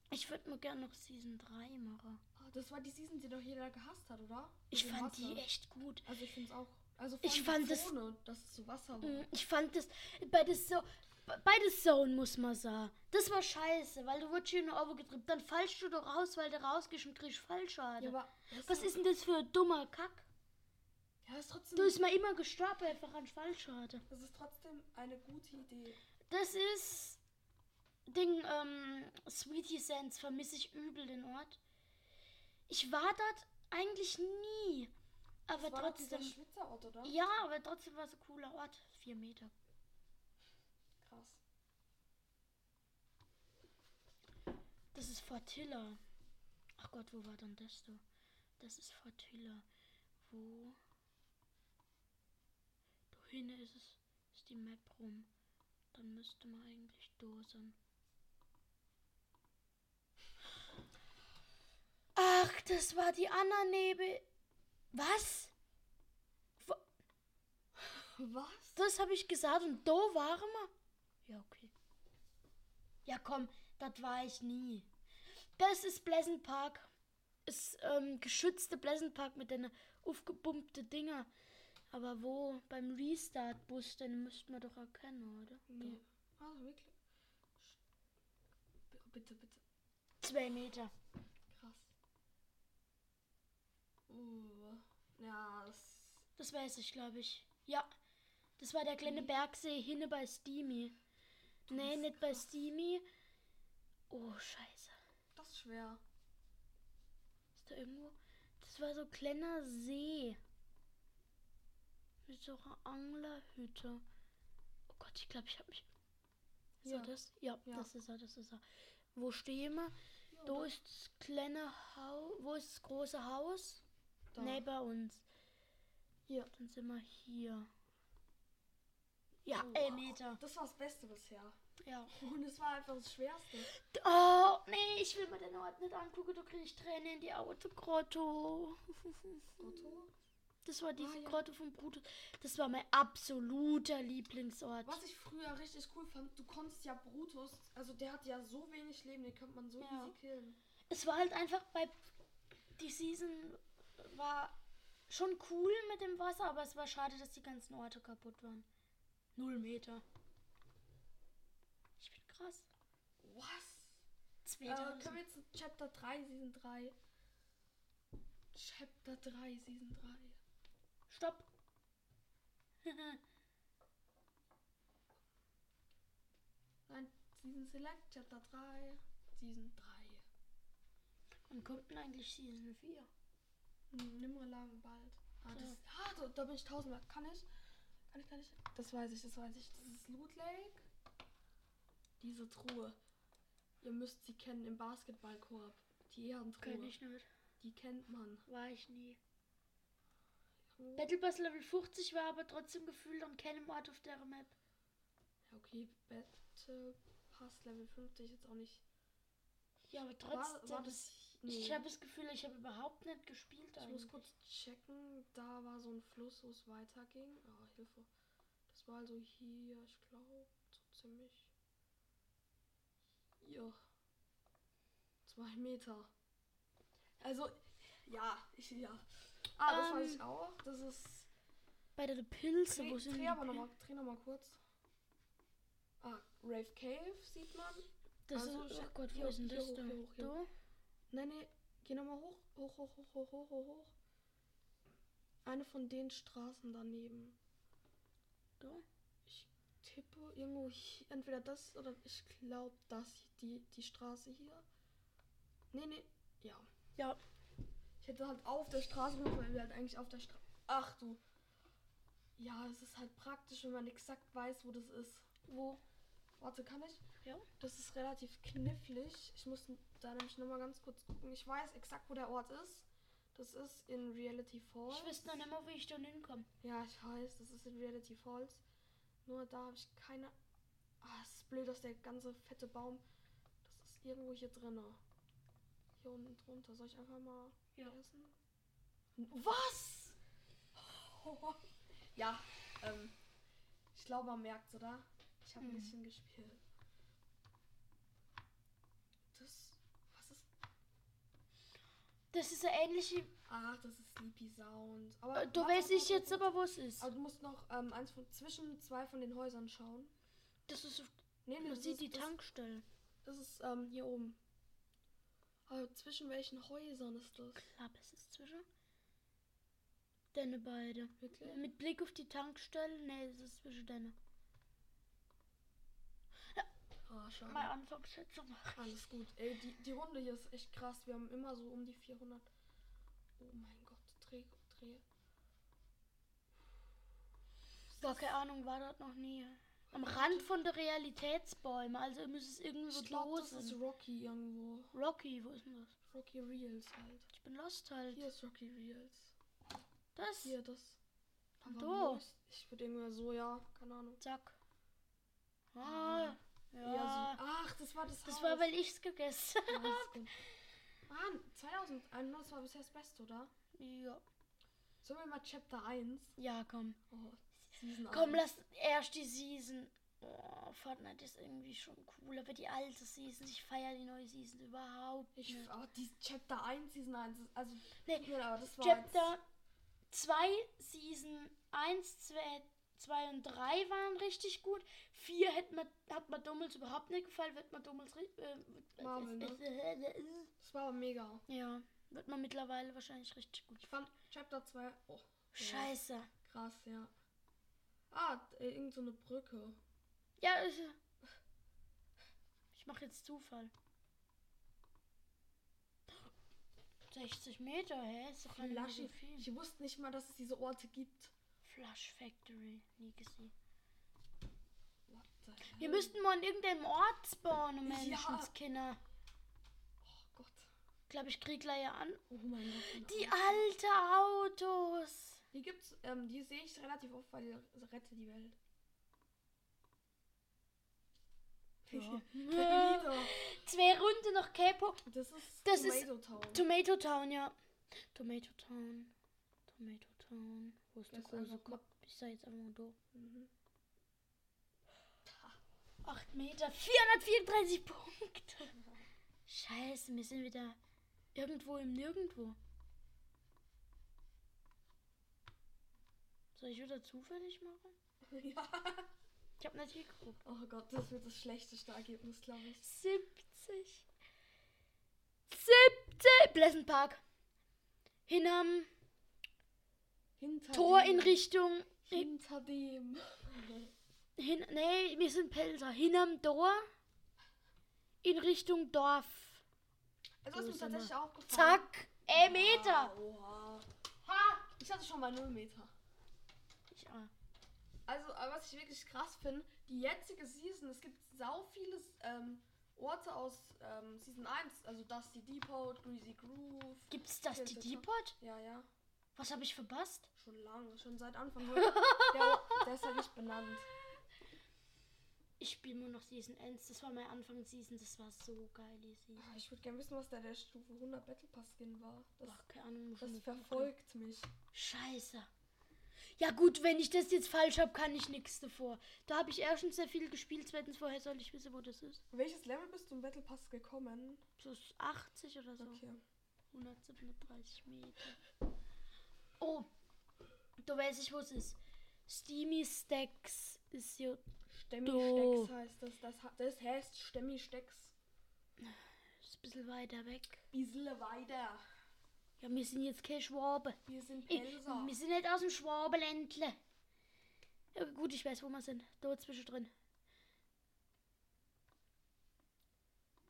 Ich würde mir gerne noch Season 3 machen. Ah, das war die Season, die doch jeder gehasst hat, oder? Ich Mit dem fand die Wasser. echt gut. Also ich find's auch. Also vor Ich allem die fand es- Zone, dass es so Wasser war. Mm, Ich fand das bei der so bei der Zone muss man sagen. Das war scheiße, weil du wurdest hier in den Ohren getrippt. Dann fallst du doch raus, weil du rausgehst und kriegst Fallschaden. Ja, aber Was ist denn das für ein dummer Kack? Ja, ist trotzdem. Du bist mal immer gestorben einfach an Fallschaden. das ist trotzdem eine gute Idee. Das ist Ding, ähm, Sweetie Sands vermisse ich übel den Ort. Ich war dort eigentlich nie. Aber das war doch dieser trotzdem. Schwitzerort, oder? Ja, aber trotzdem war es ein cooler Ort. Vier Meter. Krass. Das ist Fortilla. Ach Gott, wo war denn das da? Das ist Fortilla. Wo? Da hinten ist es. Ist die Map rum. Dann müsste man eigentlich dosen. Ach, das war die Annanebel. Was? Was? Das habe ich gesagt und da waren wir. Ja, okay. Ja, komm, das war ich nie. Das ist Pleasant Park. Ist ähm, geschützte Pleasant Park mit den aufgepumpte Dinger. Aber wo? Beim Restart-Bus, den müssten wir doch erkennen, oder? Nee. Ah, wirklich. B- Bitte, bitte. Zwei Meter. Krass. Uh, ja, das, Das weiß ich, glaube ich. Ja. Das war der kleine Bergsee hinne bei Steamy. Nee, ist nicht bei Steamy. Oh, scheiße. das ist schwer. Ist da irgendwo? Das war so ein kleiner See. Mit so einer Anglerhütte. Oh Gott, ich glaube, ich habe mich. Ist Ja. er das? Ja, Ja. das ist er, das ist er. Wo stehen wir? Ja, hier? Wo oder? ist das kleine Haus? Wo ist das große Haus? Da. Nee, bei uns. Hier. Dann sind wir hier. Ja, Oh. elf Meter. Das war das Beste bisher. Ja. Und es war einfach das Schwerste. Oh, nee, ich will mir den Ort nicht angucken. Da kriege ich Tränen in die Augen. Grotto. Otto? Das war diese Ah, ja. Grotte von Brutus. Das war mein absoluter Lieblingsort. Was ich früher richtig cool fand, du konntest ja Brutus, also der hat ja so wenig Leben, den könnte man so Ja. easy killen. Es war halt einfach bei. Die Season war schon cool mit dem Wasser, aber es war schade, dass die ganzen Orte kaputt waren. Null Meter. Ich bin krass. Was? Äh, können Zweiter. wir jetzt in Chapter 3, Season 3? Chapter 3, Season 3. Stopp. Nein, Season Select, Chapter 3, Season 3. Wann kommt denn eigentlich Season 4? Hm, Nimmer lang, bald. Ah, So. das, ah da, da bin ich tausendmal. Kann ich? Kann ich, kann ich? Das weiß ich, das weiß ich. Das ist Loot Lake. Diese Truhe. Ihr müsst sie kennen im Basketballkorb. Die Ehrentruhe. Kenn ich nicht. Die kennt man. War ich nie. Oh. Battle Pass Level 50 war aber trotzdem gefühlt an keinem Ort auf der Map. Ja, okay, Battle Pass Level 50 jetzt auch nicht. Ja, aber War, trotzdem. war das, das, nee. Ich habe das Gefühl, ich habe überhaupt nicht gespielt. Ich muss eigentlich. kurz checken, da war so ein Fluss, wo es weiterging. Ah, Hilfe. Das war also hier, ich glaube, so ziemlich. Ja. Zwei Meter. Also, ja, ich, ja. Ah, das weiß ich Ähm, auch. Das ist. Bei der Pilze, Dreh, wo sind dreh die aber Pil- nochmal, dreh nochmal kurz. Ah, Rave Cave sieht man. Das Also, ist, schau- oh Gott, wo hier- ist denn hier das hoch, da? hier hoch, hier Da? Nein, nee, geh nochmal hoch, hoch, hoch, hoch, hoch, hoch, hoch, hoch. Eine von den Straßen daneben. Da? Ich tippe irgendwo hi- entweder das oder ich glaube das, hier, die, die Straße hier. Nee, nee, ja. Ja, Ich hätte halt auf der Straße gemacht, weil wir halt eigentlich auf der Straße... Ach du. Ja, es ist halt praktisch, wenn man exakt weiß, wo das ist. wo? Warte, kann ich? Ja. Das ist relativ knifflig. Ich muss da nämlich nochmal ganz kurz gucken. Ich weiß exakt, wo der Ort ist. Das ist in Reality Falls. Ich wüsste noch nicht mal, wie ich da hinkomme. Ja, ich weiß, das ist in Reality Falls. Nur da habe ich keine. Ah, es ist blöd, dass der ganze fette Baum. Das ist irgendwo hier drinne. Hier unten drunter. Soll ich einfach mal Ja. essen? Was? ja, ähm. Ich glaube, man merkt's, oder? Ich habe Mhm. ein bisschen gespielt. Das. Was ist. Das ist ja ähnlich wie. Ach, ah, das ist Sleepy Sound. Aber. Äh, Da warte, weiß warte, ich warte, jetzt warte. aber, wo es ist. Aber du musst noch ähm, eins von zwischen zwei von den Häusern schauen. Das ist. auf- Nee, nee, Man das sieht ist, die das, Tankstelle. das ist ähm, hier oben. Aber zwischen welchen Häusern ist das? Klar, Ah, es ist zwischen. Deine beide. Wirklich? Mit Blick auf die Tankstelle? Nee, es ist zwischen deine. Ah, schade. Meine Anfangsschätzung. Alles gut. Ey, die, die Runde hier ist echt krass. Wir haben immer so um die 400. Oh mein Gott, dreh, dreh. Boah, keine Ahnung, war dort noch nie. Am Rand von der Realitätsbäume, also muss es irgendwo Ich glaube, das sein. ist Rocky irgendwo. Rocky, wo ist denn das? Rocky Reels halt. Ich bin lost halt. Hier ist Rocky Reels. Das? Hier, das. Aber da. wo ist- Ich würde irgendwie so, ja, keine Ahnung. Zack. Ah, ja. Ja, so, ach, das war das das Haus. war, weil ich's gegessen Ja, ist gut. Ah, 2001, das war bisher das Beste, oder? ja. Sollen wir mal Chapter 1? ja, komm. Oh, Season Komm, 1. lass erst die Season. Oh, Fortnite ist irgendwie schon cool, aber die alte Season, ich feiere die neue Season überhaupt Ich, nicht. aber die Chapter 1, Season 1, das- also, Nee, ja, aber das war Chapter 2, Season 1, 2, 2 und 3 waren richtig gut. 4 hat man, hat man Dummels überhaupt nicht gefallen, wird man Dummels. ri- Äh, Marvel, ne? Jetzt, das war aber mega. Ja, wird man mittlerweile wahrscheinlich richtig gut. Ich fand Chapter 2, oh, Scheiße. krass, ja. Ah, d- äh, irgend so eine Brücke. Ja, ich, ich mache jetzt Zufall. 60 Meter, hä? Ist doch gar nicht mehr so Flasche. viel. Ich wusste nicht mal, dass es diese Orte gibt. Flush Factory, nie gesehen. What the hell? Wir müssten mal in irgendeinem Ort spawnen, Ja. Menschenskinder. Oh glaube, ich krieg gleich an. Oh mein Gott. Die alte Autos. Die gibt's, ähm, die sehe ich relativ oft, weil die rette die Welt. Ja. Kein Lieder. Zwei Runden noch Capo. Das ist Das ist- Tomato Town. Tomato Town, ja. Tomato Town. Tomato Town. Wo ist der Das ist große einfach Kopf? Ich sag jetzt einfach mal do. Mhm. 8 Meter, 434 Punkte. Scheiße, wir sind wieder irgendwo im Nirgendwo. Soll ich wieder zufällig machen? ja. Ich habe nicht geguckt. Oh Gott, das wird das schlechteste Ergebnis, glaube ich. 70. 70. Pleasant Park. Hinam. Hinter Tor dem. in Richtung. Hinter dem. Hin, nee, wir sind Pelzer. Hinam Tor. In Richtung Dorf. Also ist So mir ist er tatsächlich aufgefallen. Zack. Ey, Meter. Oha. Ha! Ich hatte schon mal 0 Meter. Ich, ah. Also, aber was ich wirklich krass finde, die jetzige Season, es gibt sau viele ähm, Orte aus ähm, Season 1, also Dusty Depot, Greasy Groove. Gibt's das Ja, die das Depot? Ja, ja, Was habe ich verpasst? schon lange, schon seit Anfang. der, der ist ja nicht benannt. Ich spiele nur noch Season 1. Das war mein Anfang Season. Das war so geil, die Season. Ah, Ich würde gerne wissen, was da der Stufe 100 Battle Pass Skin war. Das, Ach, keine Ahnung. muss ich das mal gucken. verfolgt mich. Scheiße. Ja gut, wenn ich das jetzt falsch habe, kann ich nichts davor. Da habe ich erstens sehr viel gespielt, zweitens woher soll ich wissen, wo das ist? Welches Level bist du im Battle Pass gekommen? So ist 80 oder so. Okay. 137 Meter. Oh, da weiß ich, wo es ist. Steamy Stacks ist hier. Stemmi Du. Stecks heißt das. Das, ha- das heißt Stemmi Stecks. Ist ein bisschen weiter weg. Bissle weiter. Ja, wir sind jetzt kein Schwabe. Wir sind Ich, Pelser. Äh, wir sind nicht aus dem Schwabeländle. Ja, gut, ich weiß, wo wir sind. Da zwischendrin.